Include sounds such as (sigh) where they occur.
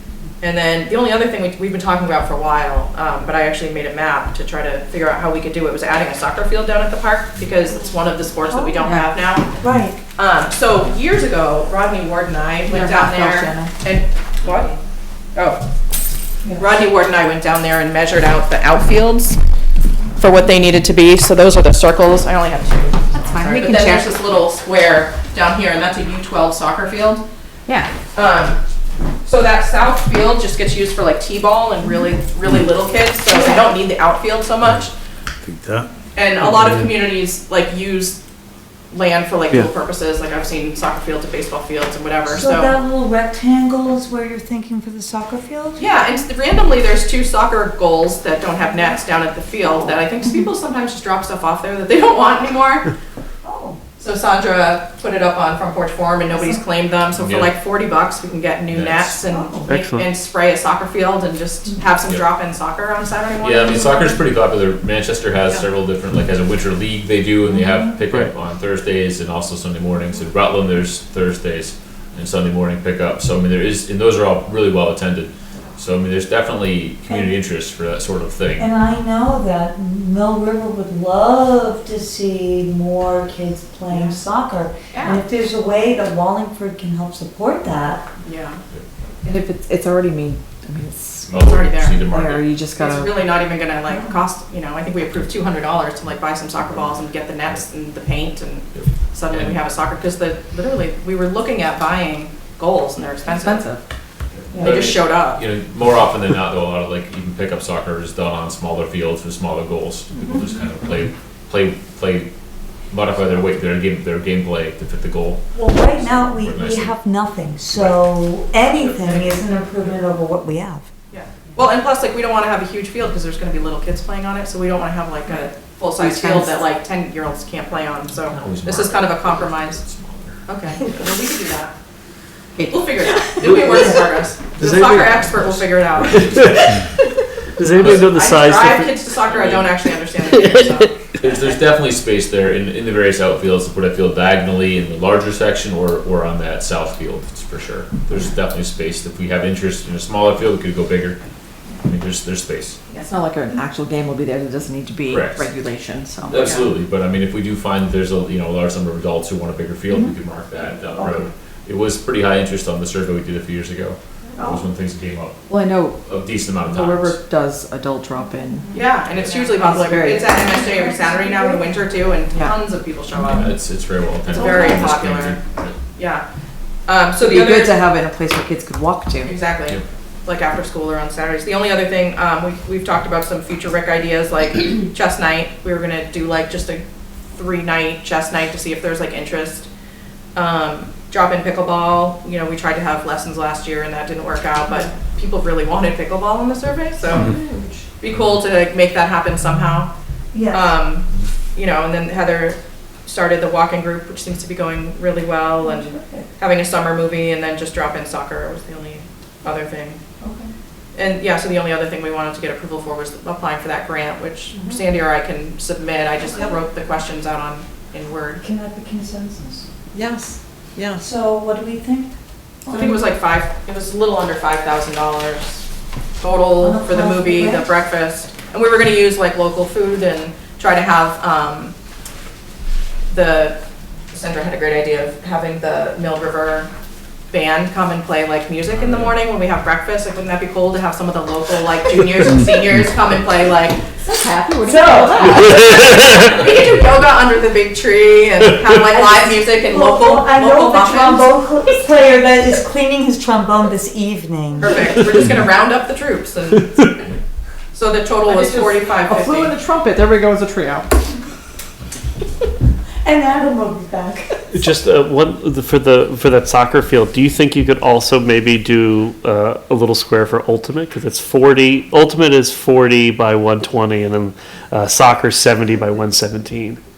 And then the only other thing we- we've been talking about for a while, um, but I actually made a map to try to figure out how we could do it, was adding a soccer field down at the park because it's one of the sports that we Oh, don't have now. Right. Um, so years ago, Rodney Ward and I You're went down half off, there and, what? Oh. Rodney Ward and I went down there and measured out the outfields for what they needed to be. So those are the circles. I only have two. That's fine. But We then can there's check. this little square down here and that's a U12 soccer field. Yeah. Um, so that south field just gets used for like T-ball and really, really little kids, so they don't need the outfield so much. Think that? And a lot of communities like use land for like Yeah. cool purposes, like I've seen soccer fields and baseball fields and whatever, So that so. little rectangle is where you're thinking for the soccer field? Yeah, and s- randomly, there's two soccer goals that don't have nets down at the field that I think people sometimes just drop stuff off there that they don't want anymore. Oh, So Sandra put it up on Front Porch Forum and nobody's claimed them, so for Yeah. like forty bucks, we can get new Nice. nets and, Oh. make- Excellent. and spray a soccer field and just have some Yep. drop-in soccer on Saturday morning. Yeah, I mean soccer's pretty popular. Manchester has Yeah. Mm-hmm. several different like has a winter league they do, and they have pickup Right. on Thursdays and also Sunday mornings. In Rutland, there's Thursdays and Sunday morning pickup. So I mean there is, and those are all really well attended. So I mean there's definitely community interest for that sort of thing. and I know that Mill River would love to see more kids playing soccer. And if there's a way that Wallingford can help support that, Yeah, And if it's, it's already made, I mean, it's Well, already we just there. need to market. there, you just it's gotta. really not even gonna like cost, you know, I think we approved two hundred dollars to like buy some soccer balls and get the nets and the paint and Yep. suddenly we have a soccer, because the, literally, we were looking at buying goals and they're expensive. They just showed up. You know, more often than not, though, a lot of like even pickup soccer is done on smaller fields with smaller goals. People just kind of Mm-hmm. play, play, play, modify their weight, their game, their gameplay to fit the goal. well, right now, we, we Nice. have nothing, so anything is an improvement over what we have. Yeah. Well, and plus, like, we don't wanna have a huge field, because there's gonna be little kids playing on it, so we don't wanna have like a full-size Huge field fence. that like ten-year-olds can't play on, so Always this is market. kind of a compromise. Smaller. Okay, (laughs) well, we can do that. Hey. We'll figure it out. It'll be a work in progress. The Does soccer anybody- expert will figure it (laughs) out. Does anybody know the I size? drive difference? kids to soccer, I don't actually understand (laughs) the game, so. There's, there's definitely space there in, in the various outfields to put a field diagonally in the larger section or, or on that south field, it's for sure. There's definitely space. If we have interest in a smaller field, we could go bigger. I mean, there's, there's space. It's not like an actual game will be there, there doesn't need to be Correct. regulation, so. Absolutely, but I mean, if we do find that there's a, you know, a large number of adults who want a bigger field, we could mark that down the road. It was pretty high interest on the survey we did a few years ago. That was when things came up Well, I know a decent amount the of times. river does adult drop-in. Yeah, and it's hugely popular. very- It's at MSJ every Saturday now in the winter too, and Yeah. tons of people show Yeah, up. It's, it's very well attended. very It's popular. painted. Yeah. Um, so It'd be the good to other, have it in a place where kids could walk to. exactly, Yep. like after school or on Saturdays. The only other thing, um, we, we've talked about some future rec ideas like chess night. We were gonna do like just a three night chess night to see if there's like interest. Um, drop in pickleball, you know, we tried to have lessons last year and that didn't work out, but people really wanted pickleball in the survey, so. Be cool to like make that happen somehow. Yeah. Um, you know, and then Heather started the walking group, which seems to be going really well, and having a summer movie, and then just drop in soccer was the only other thing. And yeah, so the only other thing we wanted to get approval for was applying for that grant, which Sandy or I can submit. I just Yep. wrote the questions out on, in Word. Can that be consensus? Yes, yes. So what do we think? I think it was like five, it was a little under five thousand dollars total for the movie, the breakfast. And we were gonna use like local food and try to have, um, the, Sandra had a great idea of having the Mill River band come and play like music in the morning when we have breakfast. Like, wouldn't that be cool to have some of the local like juniors and seniors come and play like, Happy, what do you think about so, that? we could do yoga under the big tree and have (laughs) like live music and local, Well, Oh, I know local the muffins. trombone cl- player that is cleaning his trombone this evening. Perfect. We're just gonna round up the troops and, so the total was forty-five A flute and fifty. a trumpet, there we go, it's a trio. And Adam will be back. Just uh, one for the for that soccer field. Do you think you could also maybe do uh, a little square for ultimate because it's forty. Ultimate is forty by one twenty, and then uh, soccer seventy by one seventeen.